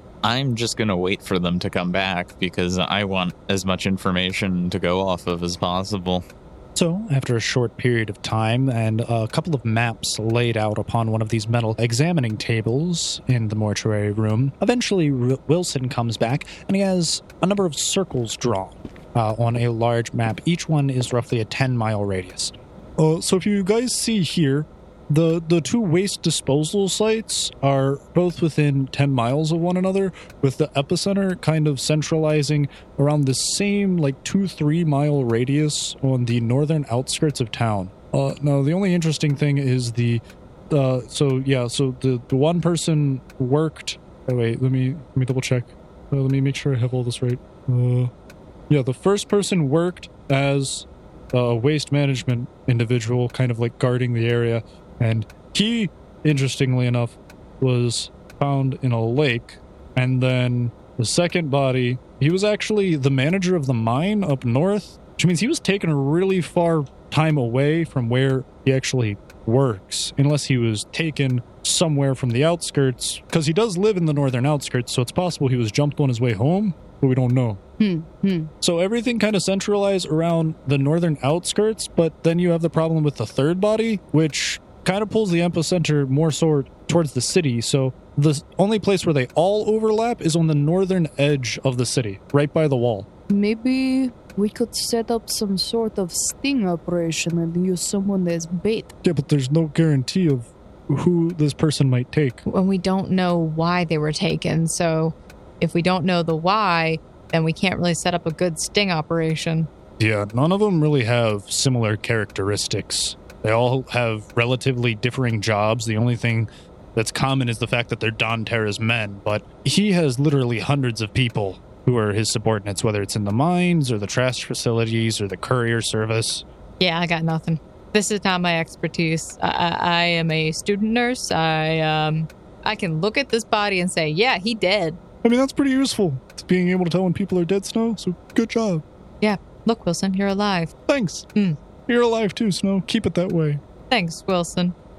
I'm just going to wait for them to come back because I want as much information to go off of as possible. So, after a short period of time and a couple of maps laid out upon one of these metal examining tables in the mortuary room, eventually R- Wilson comes back and he has a number of circles drawn uh, on a large map. Each one is roughly a 10 mile radius. Uh, so, if you guys see here, the, the two waste disposal sites are both within 10 miles of one another, with the epicenter kind of centralizing around the same, like, two, three mile radius on the northern outskirts of town. Uh, now, the only interesting thing is the. Uh, so, yeah, so the, the one person worked. Oh, wait, let me, let me double check. Uh, let me make sure I have all this right. Uh, yeah, the first person worked as a waste management individual, kind of like guarding the area. And he, interestingly enough, was found in a lake. And then the second body, he was actually the manager of the mine up north, which means he was taken a really far time away from where he actually works, unless he was taken somewhere from the outskirts, because he does live in the northern outskirts, so it's possible he was jumped on his way home, but we don't know. So everything kind of centralized around the northern outskirts, but then you have the problem with the third body, which kind of pulls the epicenter more so towards the city. So the s- only place where they all overlap is on the northern edge of the city, right by the wall. Maybe we could set up some sort of sting operation and use someone as bait. Yeah, but there's no guarantee of who this person might take. When we don't know why they were taken, so if we don't know the why, then we can't really set up a good sting operation. Yeah, none of them really have similar characteristics. They all have relatively differing jobs. The only thing that's common is the fact that they're Don Terra's men, but he has literally hundreds of people who are his subordinates, whether it's in the mines or the trash facilities or the courier service. Yeah, I got nothing. This is not my expertise. I, I, I am a student nurse. I um, I can look at this body and say, yeah, he dead. I mean, that's pretty useful. It's being able to tell when people are dead, Snow, so good job. Yeah, look, Wilson, you're alive. Thanks. Hmm. You're alive too, Snow. Keep it that way. Thanks, Wilson.